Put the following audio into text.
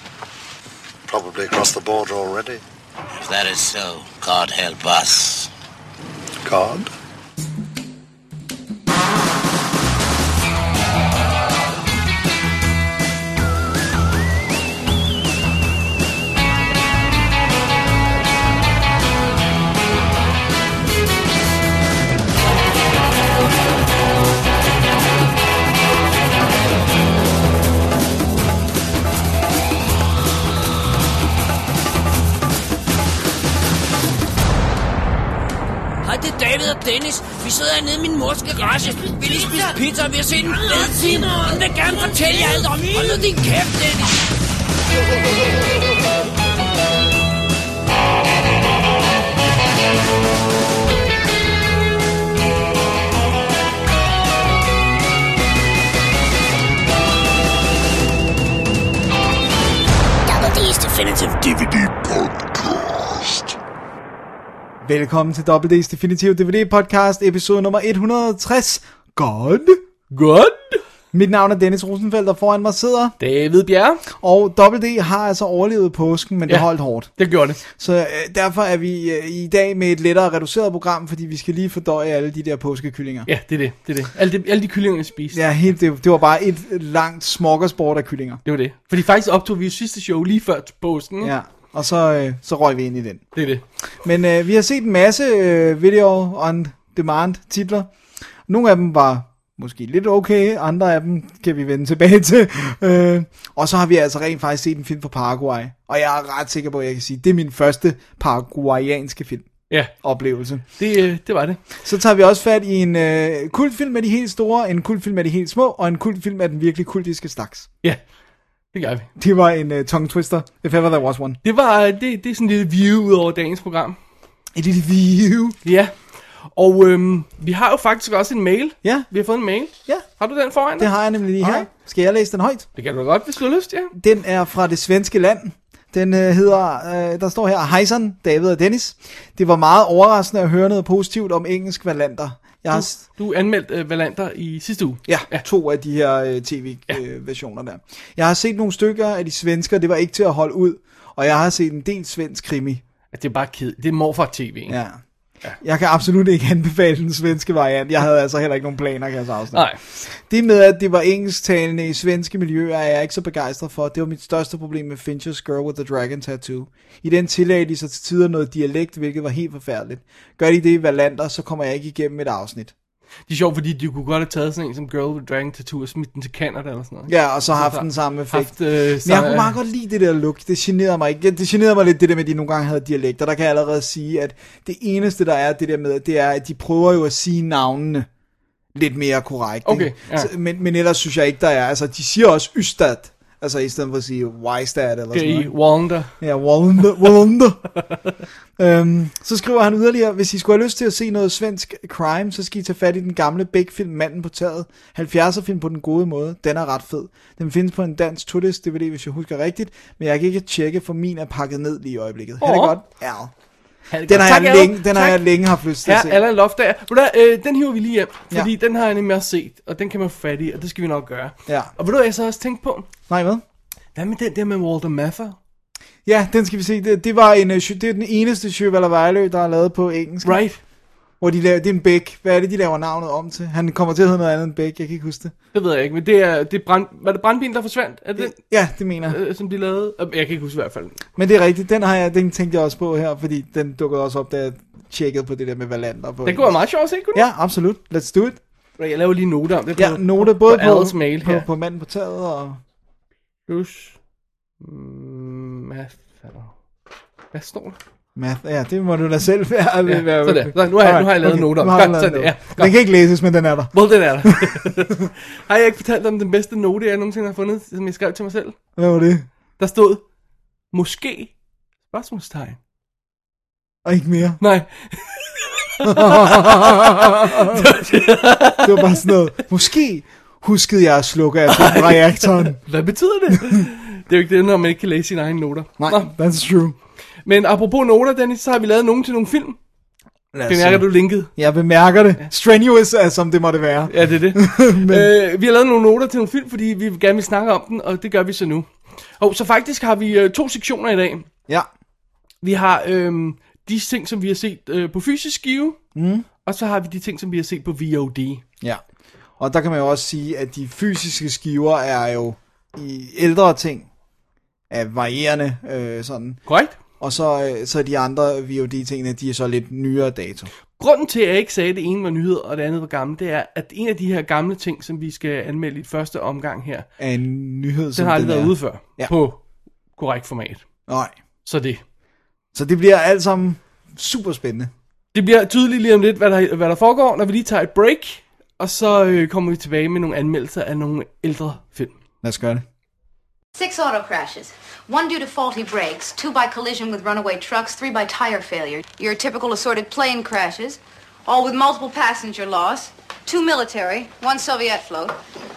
Probably across the border already. If that is so, God help us. God? Hej, det er David og Dennis. Vi sidder hernede i min mors garage. Vi lige spise pizza, og vi har set en fed film. Hun vil gerne fortælle jer alt om. Hold nu din kæft, Dennis. Double D's Definitive DVD Podcast. Velkommen til WD's Definitive DVD Podcast, episode nummer 160. God. God. Mit navn er Dennis Rosenfeldt, og foran mig sidder, David Bjerre. og WD har altså overlevet påsken, men det Ja. holdt hårdt. Jeg gjorde det. Så øh, derfor er vi øh, i dag med et lettere reduceret program, fordi vi skal lige fordøje alle de der påskekyllinger. Ja, det er det. det, er det. Alle, de, alle de kyllinger, jeg spiste. Ja. Ja, helt, det, det var bare et langt smorgasbord af kyllinger. Det var det. Fordi faktisk optog vi jo sidste show lige før påsken. Ja. Ja, og så, øh, så røg vi ind i den. Det er det. Men øh, vi har set en masse øh, video on demand titler. Nogle af dem var måske lidt okay, andre af dem kan vi vende tilbage til. Øh, og så har vi altså rent faktisk set en film fra Paraguay. Og jeg er ret sikker på, at jeg kan sige, at det er min første paraguayanske film Ja, oplevelse. det, øh, det var det. Så tager vi også fat i en øh, kultfilm af de helt store, en kultfilm af de helt små, og en kultfilm af den virkelig kultiske slags. Ja, det gør vi. Det var en øh, tongue twister, if ever there was one. Det var øh, det, det er sådan en lille view ud over dagens program. Et lille view. Ja. Og øhm, vi har jo faktisk også en mail. Ja, Vi har fået en mail. ja, Har du den foran dig? det har jeg nemlig lige her. Alright. Skal jeg læse den højt? Det kan du godt, hvis du har lyst, ja. Den er fra det svenske land. Den øh, hedder, øh, der står her, Hejsan, David og Dennis. Det var meget overraskende at høre noget positivt om engelsk valander. Jeg har, s- Du anmeldte øh, Valander i sidste uge. ja, ja. to af de her øh, tv-versioner der. Jeg har set nogle stykker af de svensker, det var ikke til at holde ud. Og jeg har set en del svensk krimi. At det er bare ked. Det er morfar tv, ikke? Ja. Jeg kan absolut ikke anbefale den svenske variant. Jeg havde altså heller ikke nogen planer, kan jeg så afsnit. Nej. Det med, at det var engelsktalende i svenske miljøer, er jeg ikke så begejstret for. Det var mit største problem med Finchers Girl with the Dragon Tattoo. I den tillagde de sig til tider noget dialekt, hvilket var helt forfærdeligt. Gør de det i Valander, så kommer jeg ikke igennem et afsnit. Det er sjovt, fordi de kunne godt have taget sådan en som Girl with Dragon Tattoo og smidt den til Canada eller sådan noget. Ja, og så har haft den samme effekt. Haft, øh, så, Men jeg kunne meget godt lide det der look. Det generede mig ikke. Det generede mig lidt det der med, at de nogle gange havde dialekter. Der kan jeg allerede sige, at det eneste, der er det der med, det er, at de prøver jo at sige navnene lidt mere korrekt. Okay, ikke? ja. Så- men, men ellers synes jeg ikke, der er. Altså, de siger også Ystad. Altså, i stedet for at sige Wystad eller sådan øh, i noget. Wanda. Ja, Wallander. Wallander. øhm, så skriver han yderligere, hvis I skulle have lyst til at se noget svensk crime, så skal I tage fat i den gamle Beck-film Manden på taget. 70'er film på den gode måde. Den er ret fed. Den findes på en dansk tudis DVD, hvis jeg husker rigtigt, men jeg kan ikke tjekke, for min er pakket ned lige i øjeblikket. Er det Åh. godt? Ja. Den har, jeg længe, den har jeg længe haft lyst til at se. Ja, Allan Loftager. Ved du hvad, øh, den hiver vi lige hjem, fordi Ja. den har jeg nemlig også set, og den kan man få fat i, og det skal vi nok gøre. Ja. Og ved du hvad, jeg så også tænkte på? Nej, hvad? Hvad med den der med Walter Matthau? Ja, den skal vi se. Det, det var en, øh, sy- det er den eneste Sjøvalder Vejlø, der er lavet på engelsk. Right? Hvor de laver, det er en Beck. Hvad er det, de laver navnet om til? Han kommer til at hedde noget andet end Beck. Jeg kan ikke huske det. Det ved jeg ikke, men det er, det er brand, var det brandbilen, der forsvandt? Er det den, Ja, det mener jeg. øh, som de lavede? Øh, Jeg kan ikke huske i hvert fald. Men det er rigtigt, den, har jeg, den tænkte jeg også på her, fordi den dukkede også op, da jeg tjekkede på det der med Valander. På Den kunne være meget sjov at se, kunne den? Ja, absolut. Let's do it. Right, Jeg laver lige noter om det. Ja, note både på, Alles mail på, her. på manden på taget og... Plus. Mm, Matthau. Hvad står der? Math. Ja, det må du da selv være. Ja, være sådan der. Så nu har jeg- nu har jeg lavet noter. Nu har jeg Godt, lavet sådan der. noter. Ja, godt. Den kan ikke læses, men den er der. Well, den er der. har jeg ikke fortalt dig om den bedste note, jeg nogensinde har fundet, som jeg skrev til mig selv? Hvad var det? Der stod, måske, spørgsmålstegn. Og ikke mere. Nej, Det var bare sådan noget. Måske huskede jeg at slukke atomreaktoren. hvad betyder det? det er jo ikke det, når man ikke kan læse sine egne noter. Nej, Nå, that's true. men apropos noter, Dennis, så har vi lavet nogen til nogle film. Lad os Bemærker se. du linket? Jeg bemærker det. Strenuous, er, som det måtte være. Ja, det er det. øh, vi har lavet nogle noter til nogle film, fordi vi gerne vil snakke om den, og det gør vi så nu. Og så faktisk har vi øh, to sektioner i dag. Ja. Vi har øh, de ting, som vi har set øh, på fysisk skive, mm. og så har vi de ting, som vi har set på VOD. Ja. Og der kan man jo også sige, at de fysiske skiver er jo i ældre ting af varierende øh, sådan. Korrekt? Og så, øh, så de andre VOD-tingene, de er så lidt nyere dato. Grunden til, at jeg ikke sagde, at det ene var nyhed, og det andet var gammel, det er, at en af de her gamle ting, som vi skal anmelde i første omgang her, Af en nyhed, den som har aldrig er. været ude før Ja. på korrekt format. Nej. Så det. Så det bliver alt sammen super spændende. Det bliver tydeligt lige om lidt, hvad der, hvad der foregår, når vi lige tager et break, og så øh, kommer vi tilbage med nogle anmeldelser af nogle ældre film. Lad os gøre det. Six auto crashes. One due to faulty brakes, two by collision with runaway trucks, three by tire failure. Your typical assorted plane crashes, all with multiple passenger loss, two military, one Soviet float,